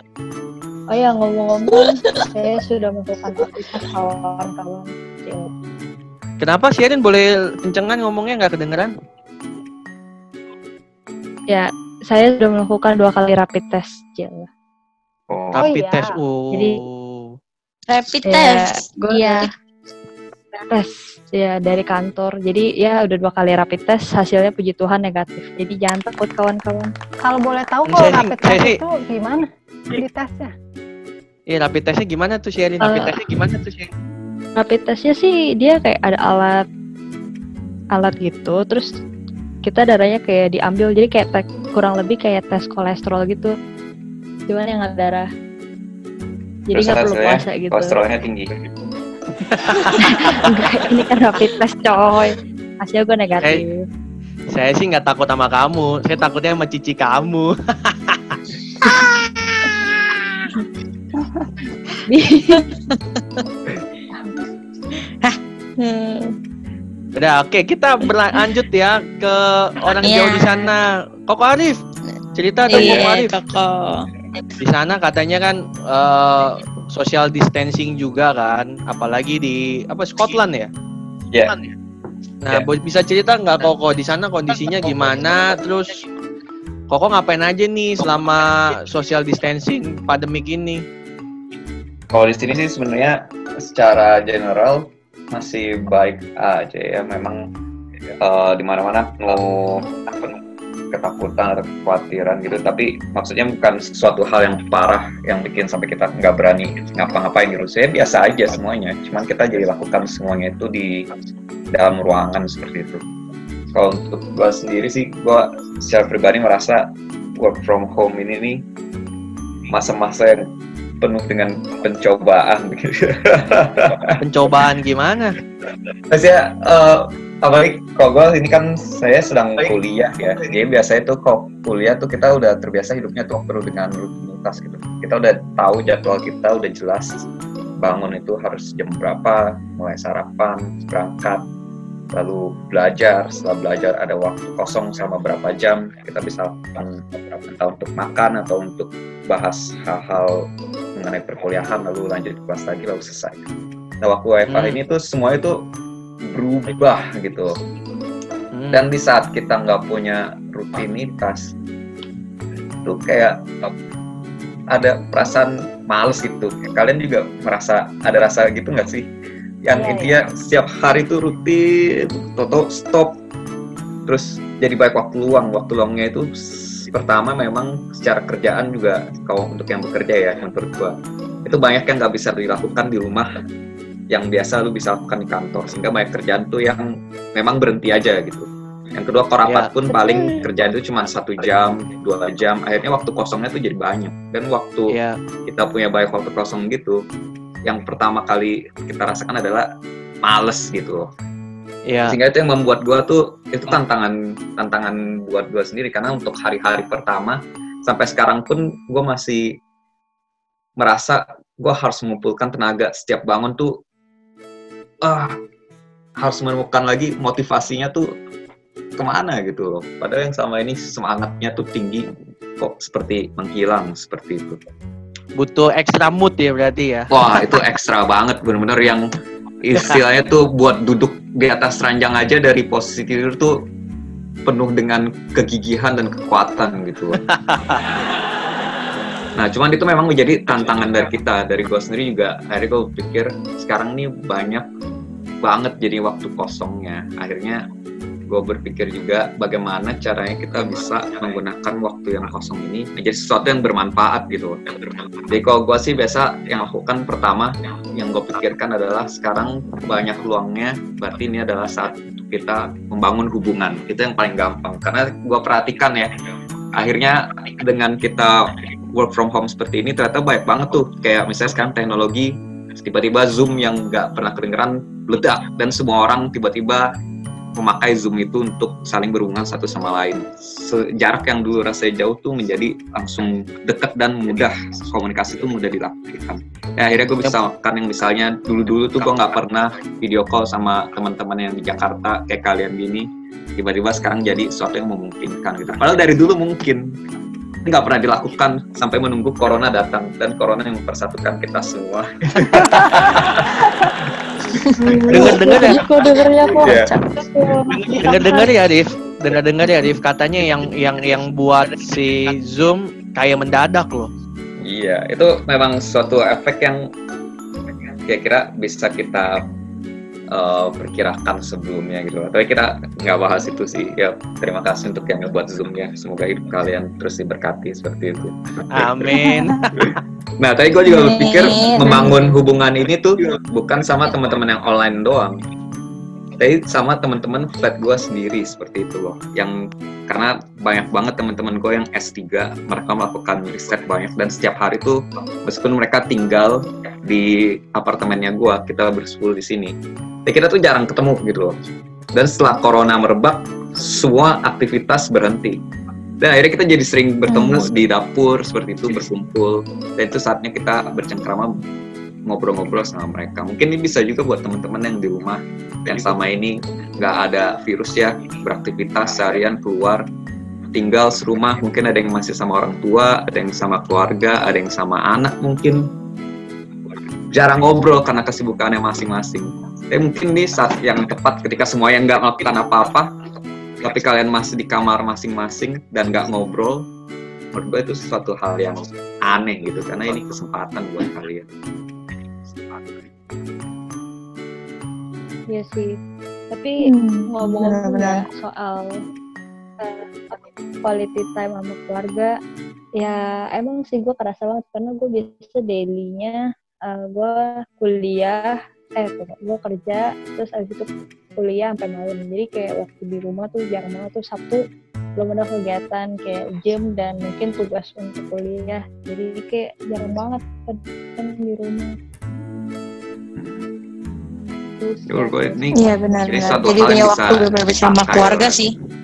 oh ya ngomong-ngomong saya sudah melakukan aktivitas kawan-kawan. Kenapa Sharing boleh kencengan ngomongnya nggak kedengeran? ya saya sudah melakukan dua kali rapid test Cil. Oh, Rapid iya. test. Oh. Jadi, rapid Ya, test gue iya tes ya dari kantor. Jadi ya udah dua kali rapid test, hasilnya puji Tuhan negatif. Jadi jangan takut kawan-kawan. Kalau boleh tahu kalau rapid test itu gimana di tesnya? Iya, rapid testnya gimana tuh Sherin? Rapid Eh, testnya gimana tuh Sherin? Rapid testnya sih dia kayak ada alat alat gitu terus kita darahnya kayak diambil jadi kayak tes- kurang lebih kayak tes kolesterol gitu cuman yang ada darah jadi nggak perlu puasa gitu Kolesterolnya tinggi. Enggak, ini kan rapid test coy hasilnya gue negatif Saya sih nggak takut sama kamu. Saya takutnya sama cici kamu. Hmm. Udah, oke kita berlanjut ya ke orang Iya. jauh di sana. Koko Arif, cerita dong Koko Iya, Arif. Koko. Di sana katanya kan eh, social distancing juga kan, apalagi di apa Scotland ya? Iya. Scotland ya? Nah, Iya. bo- bisa cerita nggak Koko di sana kondisinya gimana? Terus Koko ngapain aja nih selama social distancing pandemik ini? Kalau di sini sih sebenarnya secara general masih baik aja ya. Memang eh, di mana-mana penuh ketakutan atau kekhawatiran gitu. Tapi maksudnya bukan sesuatu hal yang parah yang bikin sampai kita nggak berani ngapa-ngapain gitu. Saya biasa aja semuanya. Cuman kita jadi lakukan semuanya itu di dalam ruangan seperti itu. Kalau untuk gua sendiri sih, gua secara pribadi merasa work from home ini nih masa-masa yang penuh dengan pencobaan gitu. Pencobaan gimana? Maksudnya eh, apalagi kalau gue ini kan saya sedang kuliah ya. Jadi biasanya tuh kalau kuliah tuh kita udah terbiasa hidupnya tuh penuh dengan rutinitas gitu. Kita udah tahu jadwal kita udah jelas. Bangun itu harus jam berapa, mulai sarapan, berangkat, lalu belajar. Setelah belajar ada waktu kosong sama berapa jam kita bisa lakukan beberapa entah untuk makan atau untuk bahas hal-hal mengenai perkuliahan lalu lanjut kelas lagi lalu selesai. Nah waktu WFH Hmm. ini tuh semua itu berubah gitu. Hmm. Dan di saat kita nggak punya rutinitas, itu kayak ada perasaan males gitu. Kalian juga merasa ada rasa gitu nggak sih? Yang Iya, intinya setiap hari itu rutin, toto stop, terus jadi baik waktu luang. Waktu luangnya itu pertama memang secara kerjaan juga kalau untuk yang bekerja ya, yang menurut gua itu banyak yang nggak bisa dilakukan di rumah. Yang biasa lu bisa lakukan di kantor. Sehingga banyak kerjaan tuh yang memang berhenti aja gitu. Yang kedua kalau rapat Ya. pun paling kerjaan itu cuma satu jam dua jam. Akhirnya waktu kosongnya tuh jadi banyak. Dan waktu Iya. kita punya banyak waktu kosong gitu yang pertama kali kita rasakan adalah males gitu loh Iya. sehingga itu yang membuat gua tuh itu tantangan tantangan buat gua sendiri karena untuk hari-hari pertama sampai sekarang pun gua masih merasa gua harus mengumpulkan tenaga setiap bangun tuh ah harus menemukan lagi motivasinya tuh ke mana gitu loh padahal yang selama ini semangatnya tuh tinggi kok seperti menghilang seperti itu Butuh extra mood ya berarti ya. Wah itu ekstra banget bener-bener yang istilahnya tuh buat duduk di atas ranjang aja dari posisi tidur tuh penuh dengan kegigihan dan kekuatan gitu. nah cuman itu memang menjadi tantangan dari kita dari gue sendiri juga akhirnya gue pikir sekarang nih banyak banget jadi waktu kosongnya akhirnya gue berpikir juga bagaimana caranya kita bisa menggunakan waktu yang kosong ini menjadi sesuatu yang bermanfaat gitu. Jadi kalau gue sih biasa yang lakukan pertama yang gue pikirkan adalah sekarang banyak luangnya berarti ini adalah saat kita membangun hubungan. Itu yang paling gampang karena gue perhatikan ya akhirnya dengan kita work from home seperti ini ternyata baik banget tuh. Kayak misalnya sekarang teknologi tiba-tiba zoom yang nggak pernah kedengeran meledak dan semua orang tiba-tiba memakai Zoom itu untuk saling berhubungan satu sama lain. Jarak yang dulu rasanya jauh tuh menjadi langsung dekat dan mudah. Komunikasi itu mudah dilakukan. Ya, akhirnya gue bisa lakukan yang misalnya dulu-dulu tuh gue nggak pernah video call sama teman-teman yang di Jakarta kayak kalian gini. Tiba-tiba sekarang jadi sesuatu yang memungkinkan gitu. Padahal dari dulu mungkin nggak pernah dilakukan sampai menunggu corona datang dan corona yang mempersatukan kita semua. Dengar-dengar ya, Kok kok Iya. dengar-dengar ya, Rif. Dengar-dengar ya, Rif. Katanya yang yang yang buat si Zoom kayak mendadak loh. Iya, itu memang suatu efek yang kira-kira bisa kita eh, perkirakan sebelumnya gitu loh. Tapi kita nggak bahas itu sih. Ya terima kasih untuk yang ngebuat zoomnya. Semoga hidup kalian terus diberkati seperti itu. Amin. Nah, tadi gue juga berpikir membangun hubungan ini tuh bukan sama teman-teman yang online doang, tapi sama teman-teman flat gue sendiri seperti itu loh. Yang karena banyak banget teman-teman gue yang S3, mereka melakukan riset banyak dan setiap hari tuh meskipun mereka tinggal di apartemennya gue, kita bersepuluh di sini, ya kita tuh jarang ketemu gitu loh. Dan setelah corona merebak, semua aktivitas berhenti. Dan akhirnya kita jadi sering bertemu di dapur seperti itu berkumpul dan itu saatnya kita bercengkrama ngobrol-ngobrol sama mereka. Mungkin ini bisa juga buat teman-teman yang di rumah yang selama ini nggak ada virus ya beraktivitas seharian keluar tinggal serumah mungkin ada yang masih sama orang tua, ada yang sama keluarga, ada yang sama anak mungkin jarang ngobrol karena kesibukannya masing-masing. Tapi mungkin ini saat yang tepat ketika semuanya nggak melakukan apa-apa, tapi kalian masih di kamar masing-masing dan nggak ngobrol, menurut gue itu sesuatu hal yang aneh gitu karena ini kesempatan buat kalian. Iya sih. Tapi Hmm, ya soal eh, quality time sama keluarga, ya emang sih gue kerasa banget karena gue biasa dailynya eh, gue kuliah, eh gue kerja, terus abis itu kuliah sampai malam. Jadi kayak waktu di rumah tuh jarang banget tuh Sabtu belum ada kegiatan kayak gym dan mungkin tugas untuk kuliah. Jadi kayak jarang banget kan di rumah. Menurut gue ini Iya Ini benar-benar. suatu Jadi hal punya yang waktu bersama dipakai keluarga oleh- sih.